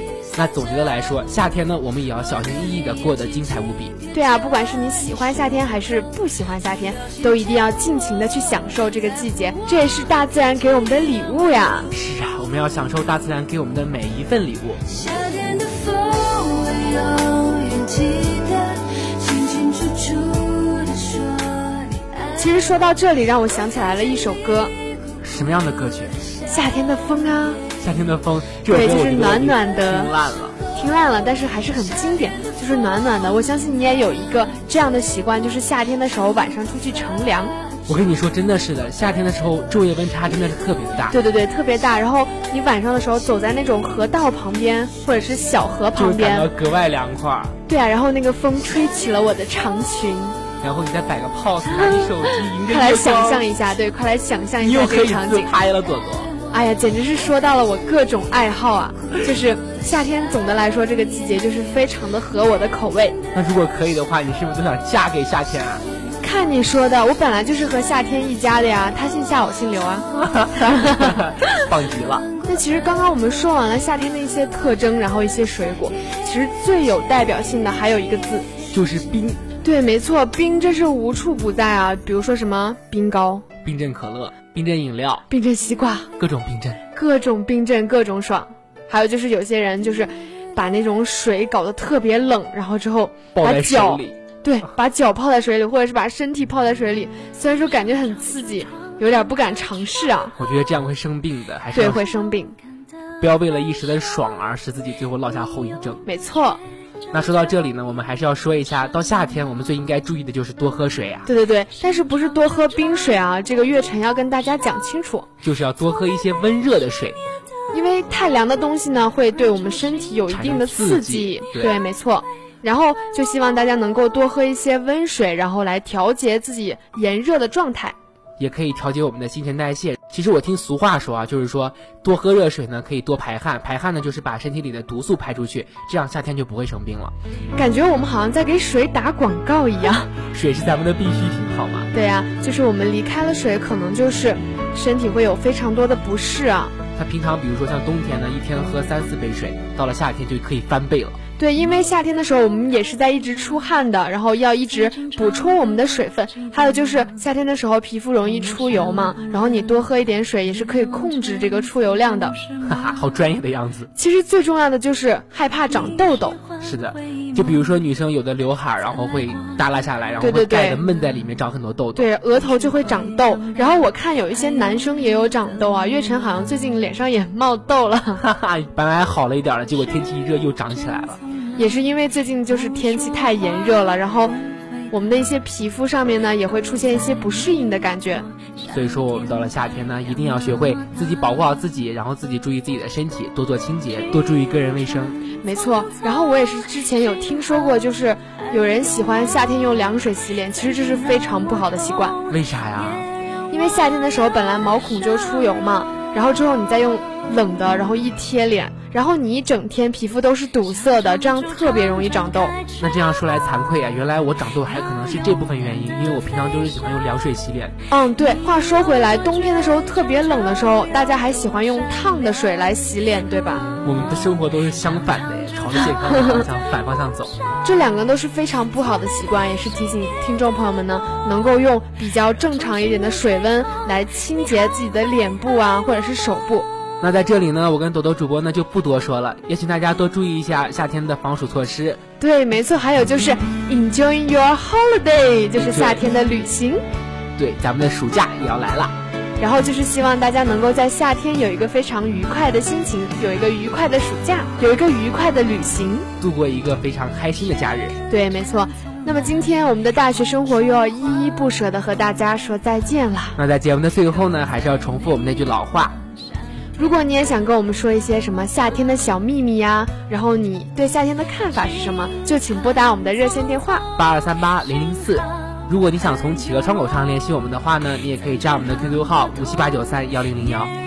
那总结的来说，夏天呢我们也要小心翼翼的过得精彩无比。对啊，不管是你喜欢夏天还是不喜欢夏天，都一定要尽情的去享受这个季节，这也是大自然给我们的礼物呀。是啊，我们要享受大自然给我们的每一份礼物。夏天的风，我永远记得，清清楚楚地说你爱其实说到这里，让我想起来了一首歌什么样的歌曲？ 《夏天的风》啊，夏天的风，这首歌对就是我觉得暖我已经暖的听烂了。听烂了，但是还是很经典，就是暖暖的。我相信你也有一个这样的习惯，就是夏天的时候晚上出去乘凉，我跟你说，真的是的，夏天的时候昼夜温差真的是特别的大，对对对，特别大。然后你晚上的时候走在那种河道旁边，或者是小河就旁是感到边，格外凉快。对啊，然后那个风吹起了我的长裙。然后你再摆个 pose，拿你手机迎着快 来月想象光，一下，对，快来想象你一下这又可个以场自景。拍了，朵朵。哎呀，简直是说到了我各种爱好啊！就是夏天，总的来说这个季节就是非常的合我的口味。那如果可以的话，你是不是都想嫁给夏天啊？看你说的，我本来就是和夏天一家的呀，他姓夏，我姓刘啊。 棒极了！那其实刚刚我们说完了夏天的一些特征，然后一些水果，其实最有代表性的还有一个字，就是冰对，没错，冰真是无处不在啊。比如说什么冰糕、冰镇可乐、冰镇饮料，冰镇西瓜，各种冰镇。各种冰镇，各种爽。还有就是有些人就是把那种水搞得特别冷，然后之后抱把在手脚里，对把脚泡在水里，或者是把身体泡在水里。虽然说感觉很刺激，有点不敢尝试啊，我觉得这样会生病的，还是对，要会生病。不要为了一时的爽而使自己最后落下后遗症。没错，那说到这里呢，我们还是要说一下，到夏天我们最应该注意的就是多喝水啊，对对对，但是不是多喝冰水啊？这个月晨要跟大家讲清楚，就是要多喝一些温热的水。因为太凉的东西呢，会对我们身体有一定的刺激产生刺激。对对，没错。然后就希望大家能够多喝一些温水，然后来调节自己炎热的状态。也可以调节我们的新陈代谢。其实我听俗话说啊，就是说多喝热水呢，可以多排汗，排汗呢就是把身体里的毒素排出去，这样夏天就不会生病了。感觉我们好像在给水打广告一样。 水是咱们的必需品，好吗？对呀、就是我们离开了水，可能就是身体会有非常多的不适啊。它平常比如说像冬天呢，一天喝三四杯水，到了夏天就可以翻倍了。对，因为夏天的时候我们也是在一直出汗的，然后要一直补充我们的水分。还有就是夏天的时候皮肤容易出油嘛，然后你多喝一点水也是可以控制这个出油量的。哈哈，好专业的样子。其实最重要的就是害怕长痘痘。是的，就比如说女生有的刘海儿，然后会耷拉下来，然后会对对对盖的闷在里面，长很多痘痘。 对，额头就会长痘，然后我看有一些男生也有长痘啊，月晨好像最近脸上也冒痘了，哈哈，本来哎好了一点了，结果天气一热又长起来了。也是因为最近就是天气太炎热了，然后我们的一些皮肤上面呢也会出现一些不适应的感觉。所以说，我们到了夏天呢，一定要学会自己保护好自己，然后自己注意自己的身体，多做清洁，多注意个人卫生。没错，然后我也是之前有听说过，就是有人喜欢夏天用凉水洗脸，其实这是非常不好的习惯，为啥呀？因为夏天的时候本来毛孔就出油嘛，然后之后你再用冷的，然后一贴脸，然后你一整天皮肤都是堵塞的，这样特别容易长痘。那这样说来惭愧啊，原来我长痘还可能是这部分原因，因为我平常就是喜欢用凉水洗脸。嗯，对。话说回来，冬天的时候特别冷的时候，大家还喜欢用烫的水来洗脸，对吧？我们的生活都是相反的耶，朝着健康的方向反方向走。这两个都是非常不好的习惯，也是提醒听众朋友们呢，能够用比较正常一点的水温来清洁自己的脸部啊，或者是手部。那在这里呢，我跟朵朵主播呢就不多说了，也请大家多注意一下夏天的防暑措施。对，没错，还有就是 enjoy your holiday，就是夏天的旅行。对，咱们的暑假也要来了。然后就是希望大家能够在夏天有一个非常愉快的心情，有一个愉快的暑假，有一个愉快的旅行。度过一个非常开心的假日。对，没错。那么今天我们的大学生活又要依依不舍的和大家说再见了。那在节目的最后呢，还是要重复我们那句老话，如果你也想跟我们说一些什么夏天的小秘密呀、然后你对夏天的看法是什么，就请拨打我们的热线电话。八二三八零零四。如果你想从企鹅窗口上联系我们的话呢，你也可以加我们的 QQ 号五七八九三幺零零幺。